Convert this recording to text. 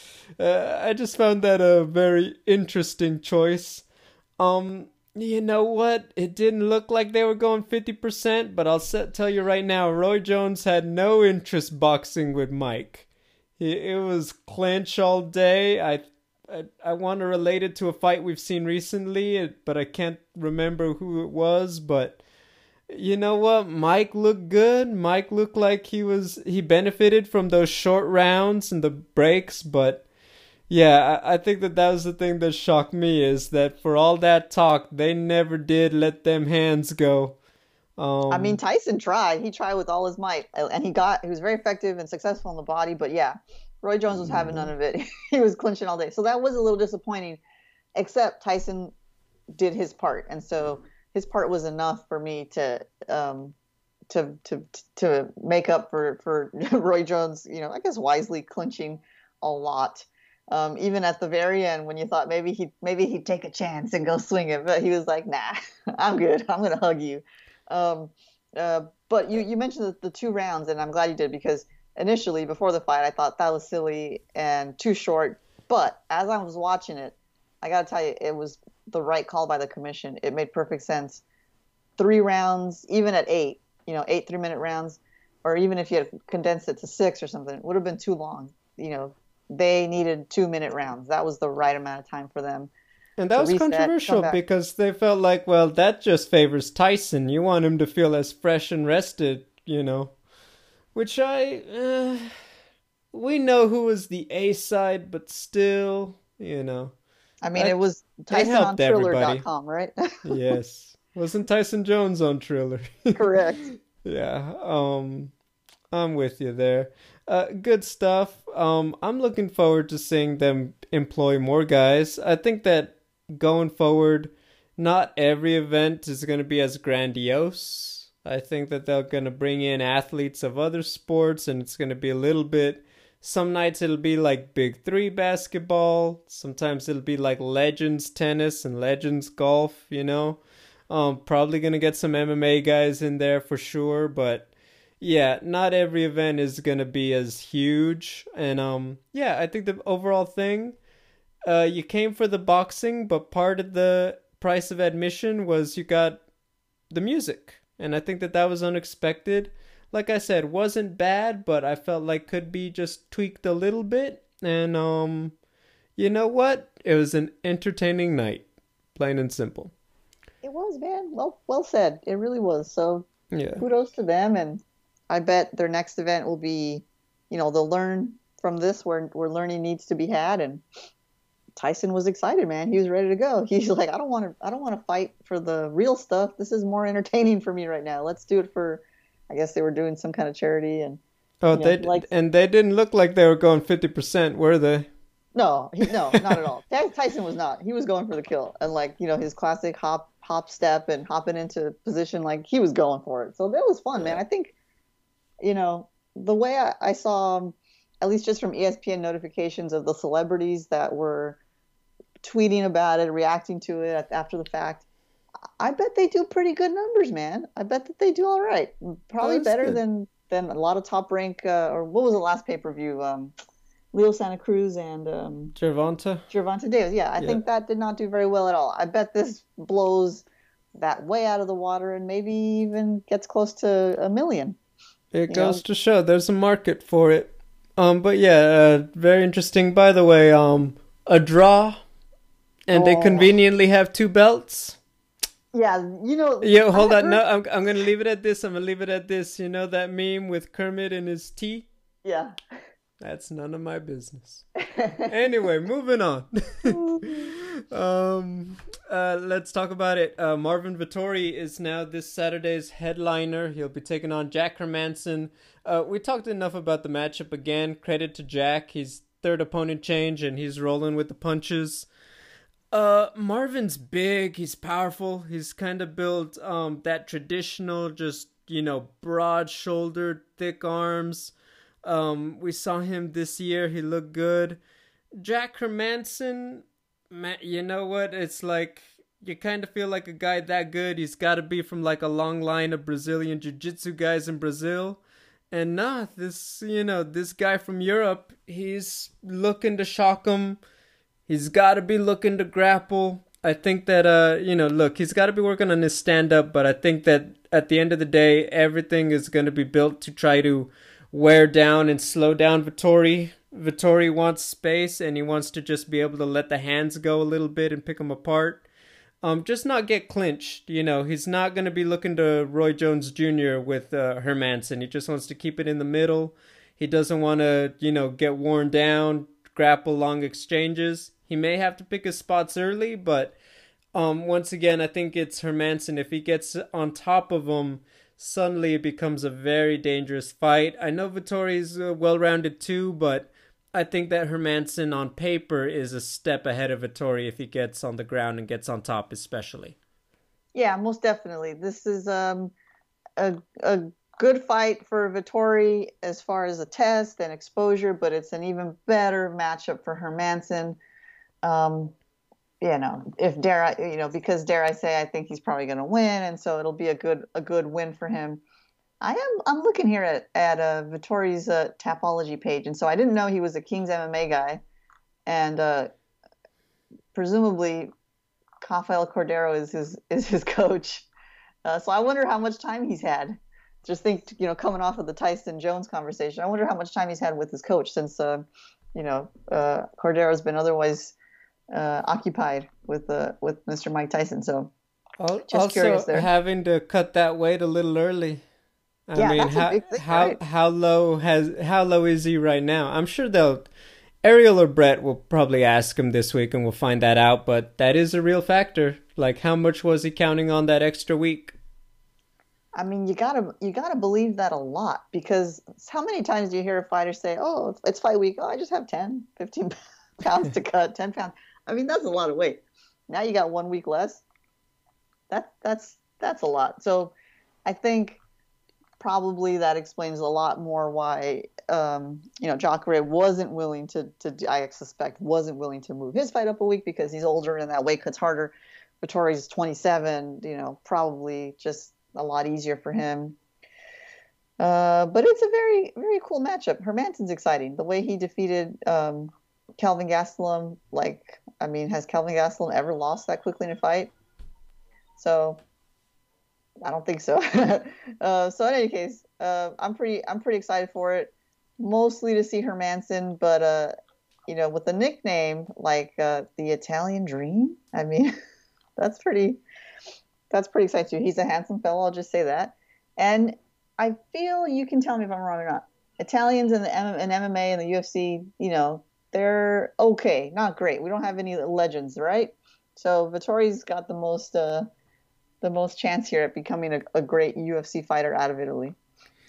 uh, I just found that a very interesting choice. Um, you know what? It didn't look like they were going 50%, but I'll set, tell you right now, Roy Jones had no interest boxing with Mike. He, it was clinch all day. I I, I want to relate it to a fight we've seen recently, but I can't remember who it was. But you know what? Mike looked good. Mike looked like he was he benefited from those short rounds and the breaks. But yeah, I, think that that was the thing that shocked me is that for all that talk, they never did let them hands go. Um, I mean, Tyson tried. He tried with all his might, and he got. He was very effective and successful in the body. But yeah, Roy Jones was having none of it. he was clinching all day, so that was a little disappointing. Except Tyson did his part, and so his part was enough for me to um, to to to make up for for Roy Jones. You know, I guess wisely clinching a lot. Um, even at the very end, when you thought maybe he maybe he'd take a chance and go swing it, but he was like, "Nah, I'm good. I'm gonna hug you." Um, uh, but you, you mentioned the, the two rounds, and I'm glad you did because initially, before the fight, I thought that was silly and too short. But as I was watching it, I got to tell you, it was the right call by the commission. It made perfect sense. Three rounds, even at eight, you know, eight three minute rounds, or even if you had condensed it to six or something, it would have been too long. You know, they needed two minute rounds. That was the right amount of time for them. And that was reset, controversial because they felt like, well, that just favors Tyson. You want him to feel as fresh and rested, you know. Which I. Uh, we know who was the A side, but still, you know. I mean, I- it was Tyson on helped everybody. Triller.com, right? Yes. Wasn't Tyson Jones on Triller? Correct. yeah. Um I'm with you there. Uh good stuff. Um I'm looking forward to seeing them employ more guys. I think that going forward not every event is going to be as grandiose. I think that they're going to bring in athletes of other sports and it's going to be a little bit some nights it'll be like Big 3 basketball, sometimes it'll be like Legends tennis and Legends golf, you know. Um, probably gonna get some MMA guys in there for sure, but yeah, not every event is gonna be as huge. And um, yeah, I think the overall thing, uh, you came for the boxing, but part of the price of admission was you got the music, and I think that that was unexpected. Like I said, wasn't bad, but I felt like could be just tweaked a little bit. And um, you know what? It was an entertaining night, plain and simple. It was, man. Well, well said. It really was. So Yeah. kudos to them, and I bet their next event will be, you know, they'll learn from this where where learning needs to be had. And Tyson was excited, man. He was ready to go. He's like, I don't want to, I don't want to fight for the real stuff. This is more entertaining for me right now. Let's do it for. I guess they were doing some kind of charity, and Oh, you know, they like- and they didn't look like they were going fifty percent, were they? No, he, no, not at all. Tyson was not. He was going for the kill, and like you know his classic hop, hop step, and hopping into position. Like he was going for it. So that was fun, man. I think, you know, the way I, I saw, um, at least just from ESPN notifications of the celebrities that were tweeting about it, reacting to it after the fact. I bet they do pretty good numbers, man. I bet that they do all right. Probably that's better good. than than a lot of top rank. Uh, or what was the last pay per view? Um, Leo Santa Cruz and um, Gervonta. Gervonta Davis. Yeah, I Yeah. think that did not do very well at all. I bet this blows that way out of the water and maybe even gets close to a million. It goes know? to show there's a market for it. Um, but yeah, uh, very interesting. By the way, um, a draw, and they Oh. conveniently have two belts. Yeah, you know. Yo, hold on. No, I'm I'm gonna leave it at this. I'm gonna leave it at this. You know that meme with Kermit and his tea? Yeah. That's none of my business. anyway, moving on. um, uh, let's talk about it. Uh, Marvin Vettori is now this Saturday's headliner. He'll be taking on Jack Hermansson. Uh, we talked enough about the matchup again. Credit to Jack. He's third opponent change and he's rolling with the punches. Uh, Marvin's big. He's powerful. He's kind of built um that traditional, just you know, broad-shouldered, thick arms. Um, we saw him this year. He looked good. Jack Hermansson, man, you know what? It's like you kind of feel like a guy that good. He's got to be from like a long line of Brazilian jiu-jitsu guys in Brazil. And nah, this you know this guy from Europe, he's looking to shock him. He's got to be looking to grapple. I think that uh you know look, he's got to be working on his stand up, but I think that at the end of the day, everything is going to be built to try to wear down and slow down Vettori. Vettori wants space and he wants to just be able to let the hands go a little bit and pick them apart. Um, just not get clinched. You know, he's not going to be looking to Roy Jones Jr. with uh, Hermansson. He just wants to keep it in the middle. He doesn't want to, you know, get worn down, grapple long exchanges. He may have to pick his spots early, but um, once again, I think it's Hermansson. If he gets on top of him, suddenly it becomes a very dangerous fight. I know Vettori's uh, well rounded too, but I think that Hermansson on paper is a step ahead of Vettori if he gets on the ground and gets on top, especially. Yeah, most definitely. This is um, a a good fight for Vettori as far as a test and exposure, but it's an even better matchup for Hermansson. Um, you know, if dare I, you know, because dare I say, I think he's probably going to win, and so it'll be a good a good win for him. I am. I'm looking here at at uh, Vettori's uh, Tapology page, and so I didn't know he was a King's MMA guy, and uh, presumably, Rafael Cordeiro is his is his coach. Uh, so I wonder how much time he's had. Just think, you know, coming off of the Tyson Jones conversation, I wonder how much time he's had with his coach since, uh, you know, uh, Cordeiro's been otherwise Uh, occupied with uh, with Mr. Mike Tyson. So just also curious there. having to cut that weight a little early. I yeah, mean, how thing, how right? how low has how low is he right now? I'm sure they'll Ariel or Brett will probably ask him this week and we'll find that out, but that is a real factor. Like how much was he counting on that extra week? I mean, you gotta you gotta believe that a lot because how many times do you hear a fighter say, "Oh, it's fight week. Oh, I just have 10, 15 pounds to cut, 10 pounds." I mean, that's a lot of weight. Now you got one week less. That that's that's a lot. So, I think probably that explains a lot more why um, you know Jacare wasn't willing to to I suspect wasn't willing to move his fight up a week because he's older and that weight cut's harder. Vettori's 27, you know, probably just a lot easier for him. Uh, but it's a very very cool matchup. Hermansson's exciting. The way he defeated um, Kelvin Gastelum, like I mean, has Kelvin Gastelum ever lost that quickly in a fight? So I don't think so. uh, so in any case, uh, I'm pretty I'm pretty excited for it. Mostly to see Hermansson, but uh, you know, with the nickname like uh, the Italian Dream. I mean, that's pretty that's pretty exciting too. He's a handsome fellow. I'll just say that. And I feel you can tell me if I'm wrong or not. Italians in the M- in MMA and the UFC, you know, they're okay, not great. We don't have any legends, right? So Vettori's got the most uh, the most chance here at becoming a, a great UFC fighter out of Italy.